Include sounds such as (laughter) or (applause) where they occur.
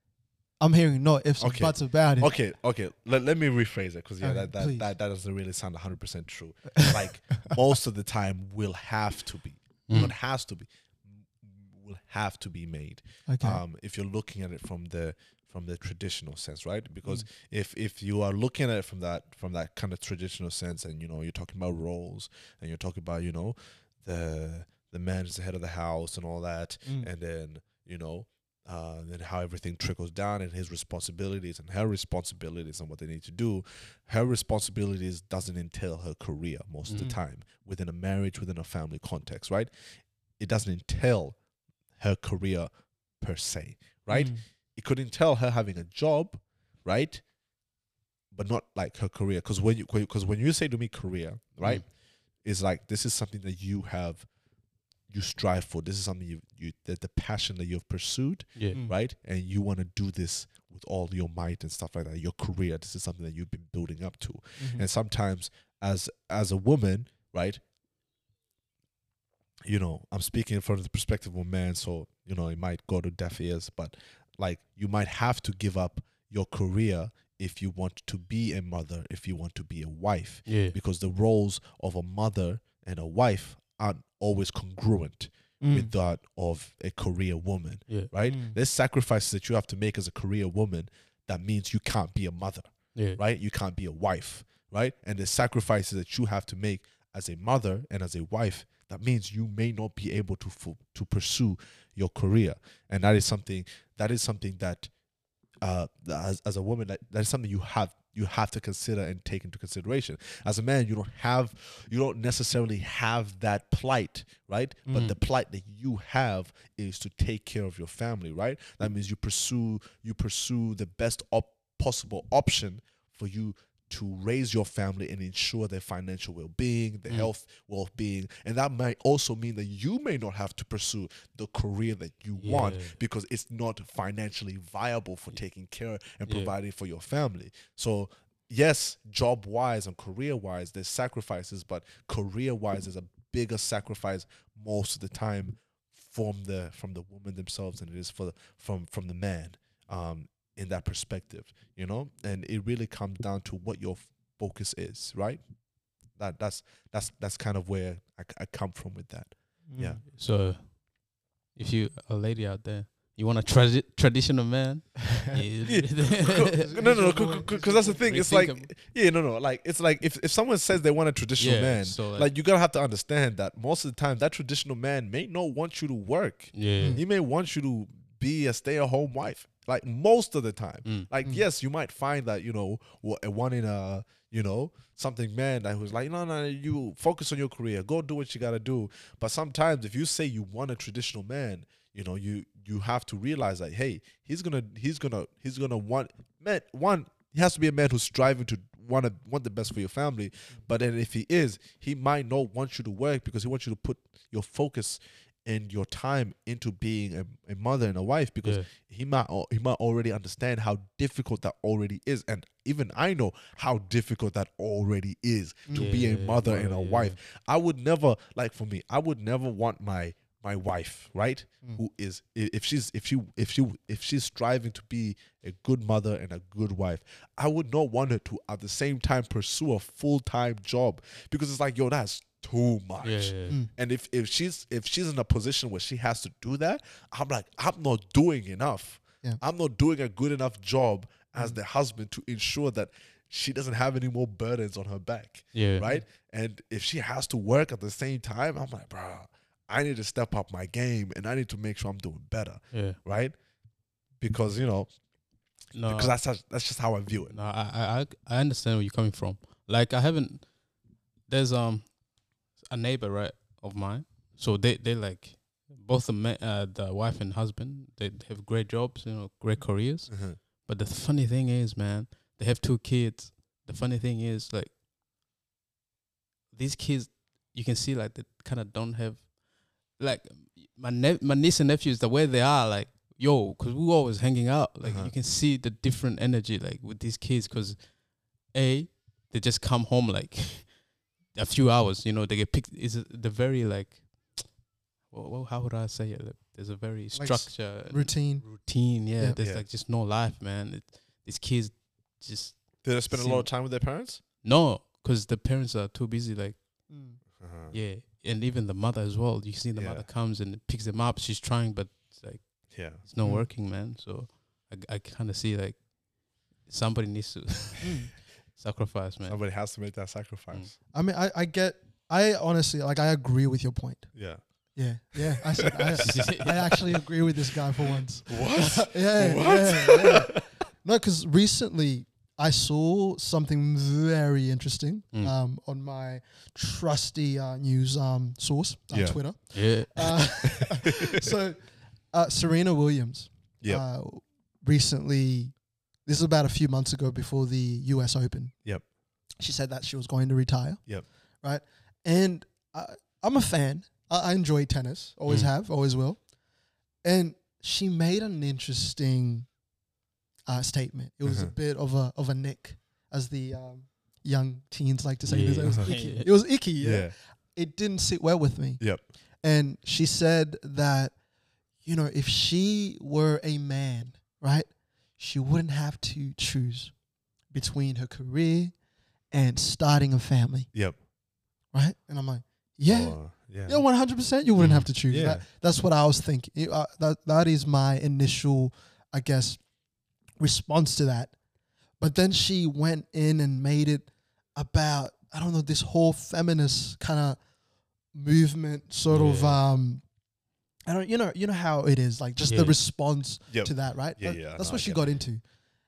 I'm hearing no ifs and Okay. buts about it. (laughs) Okay, okay. Let, let me rephrase it because yeah, Okay, that, please. that, that that doesn't really sound 100% (laughs) true. Like most of the time will have to be. Mm. Not has to be. Will have to be made. Okay. Um if you're looking at it from the from the traditional sense, right? Because Mm. if if you are looking at it from that from that kind of traditional sense and you know, you're talking about roles and you're talking about, you know, the the man is the head of the house and all that Mm. and then you know uh, then how everything trickles down and his responsibilities and her responsibilities and what they need to do her responsibilities doesn't entail her career most of Mhm. the time within a marriage within a family context right it doesn't entail her career per se right Mm. it could entail her having a job right but not like her career. Because when you because when you say to me career, right, it's like this is something that you have, you strive for. This is something you you that the passion that you've pursued, Yeah. Mm. right? And you want to do this with all your might and stuff like that. Your career, this is something that you've been building up to. Mm. Hmm. And sometimes, as as a woman, right? You know, I'm speaking from the perspective of a man, so you know it might go to deaf ears, but like you might have to give up your career if you want to be a mother, if you want to be a wife, Yeah. because the roles of a mother and a wife aren't always congruent with that of a career woman, Yeah. right? Mm. There's sacrifices that you have to make as a career woman that means you can't be a mother, Yeah. right? You can't be a wife, right? And the sacrifices that you have to make as a mother and as a wife that means you may not be able to fu- to pursue your career, and that is something that is something that uh, that as, as a woman that, that is something you have you have to consider and take into consideration as a man you don't have you don't necessarily have that plight right but the plight that you have is to take care of your family right that means you pursue you pursue the best op- possible option for you to raise your family and ensure their financial well-being, their health well-being, and that might also mean that you may not have to pursue the career that you want Yeah. because it's not financially viable for taking care and Yeah. providing for your family. So yes, job wise and career wise, there's sacrifices, but career wise is a bigger sacrifice most of the time from the from the woman themselves than it is for the, from from the man um, in that perspective, you know. And it really comes down to what your f- focus is, right? That that's that's that's kind of where I, c- I come from with that. Mm. Yeah. So, if you a lady out there, you want a tradi- traditional man. (laughs) (laughs) no, no, no, because that's the thing. It's Rethink like, 'em. yeah, no, no, like it's like if, if someone says they want a traditional Yeah, man, so, like- like, you gotta have to understand that most of the time that traditional man may not want you to work. yeah. He may want you to be a stay-at-home wife. Like most of the time, Mm. like yes, you might find that you know wha- a one in a you know something man that who's like no, no, no, you focus on your career, go do what you gotta do. But sometimes if you say you want a traditional man, you know you you have to realize that hey, he's gonna he's gonna he's gonna want man one he has to be a man who's striving to want to want the best for your family. Mm. But then if he is, he might not want you to work because he wants you to put your focus and your time into being a, a mother and a wife because Yeah. he might al- he might already understand how difficult that already is and even i know how difficult that already is to be a Yeah, mother and a yeah. wife i would never like for me i would never want my my wife right Mm. who is i- if she's if she if she if she's striving to be a good mother and a good wife i would not want her to at the same time pursue a full-time job because it's like yo that's too much Yeah, yeah, yeah. and if if she's if she's in a position where she has to do that, I'm like I'm not doing enough. Yeah. Mm-hmm. I'm not doing a good enough job as the husband to ensure that she doesn't have any more burdens on her back. Yeah. Right? And if she has to work at the same time, I'm like, bro, I need to step up my game and I need to make sure I'm doing better. yeah. Right? Because you know, No, because that's how, that's just how I view it. no, I, I, I I understand where you're coming from. Like, I haven't. There's um, a neighbor right of mine. So they they like both the ma- uh, the wife and husband. They have great jobs, you know, great careers. Mhm. But the funny thing is, man, they have two kids. The funny thing is, like, these kids, you can see, like, they kind of don't have, like, my ne- my niece and nephews, the way they are, like, yo, because we were always hanging out. Like, Uh-huh. you can see the different energy, like, with these kids, because A, they just come home, like, (laughs) a few hours, you know, they get picked. Is the very, like, well, well, how would I say it? Like, there's a very Like s- structure. and- Routine. routine. Yeah, Yeah. there's Yeah. like just no life, man. It, these kids just Did they spend a lot of time with their parents? no, because the parents are too busy. Like Mm. Uh-huh. yeah, and even the mother as well. You see, the Yeah. mother comes and picks them up. She's trying, but it's like Yeah. it's not Mm. working, man. So I, I kind of see like somebody needs to (laughs) sacrifice, man. Somebody has to make that sacrifice. I mean, I, I get. I honestly like. I agree with your point. Yeah. Yeah, yeah. I said, I, (laughs) I actually agree with this guy for once. What? Yeah, yeah, yeah. No, because recently I saw something very interesting Mm. um, on my trusty uh, news um, source, uh, Yeah. (laughs) Twitter. Yeah, Uh, (laughs) so, uh, Serena Williams Yep. uh, recently This is about a few months ago before the U.S. Open. Yep. She said that she was going to retire. Yep. Right. And I, I'm a fan. I, I enjoy tennis. Always Mm. have. Always will. And she made an interesting uh, statement. It was a Uh-huh. bit of a of a nick, as the um, young teens like to say. This. Yeah. It was Uh-huh. icky. It was icky. Yeah. Yeah. It didn't sit well with me. Yep. And she said that, you know, if she were a man, right, she wouldn't have to choose between her career and starting a family, Yep. right? And I'm like, yeah, Or- yeah. yeah, 100%. You wouldn't have to choose. Oh, Yeah. That, that's what I was thinking. It- uh, that that is my initial, I guess, response to that. But then she went in and made it about I don't know this whole feminist kind of movement, sort of. Yeah. um I don't, you know, you know how it is, like just the Yeah. response Yep. to that, right? Yeah, That- yeah, that's no, I what she get got it. into.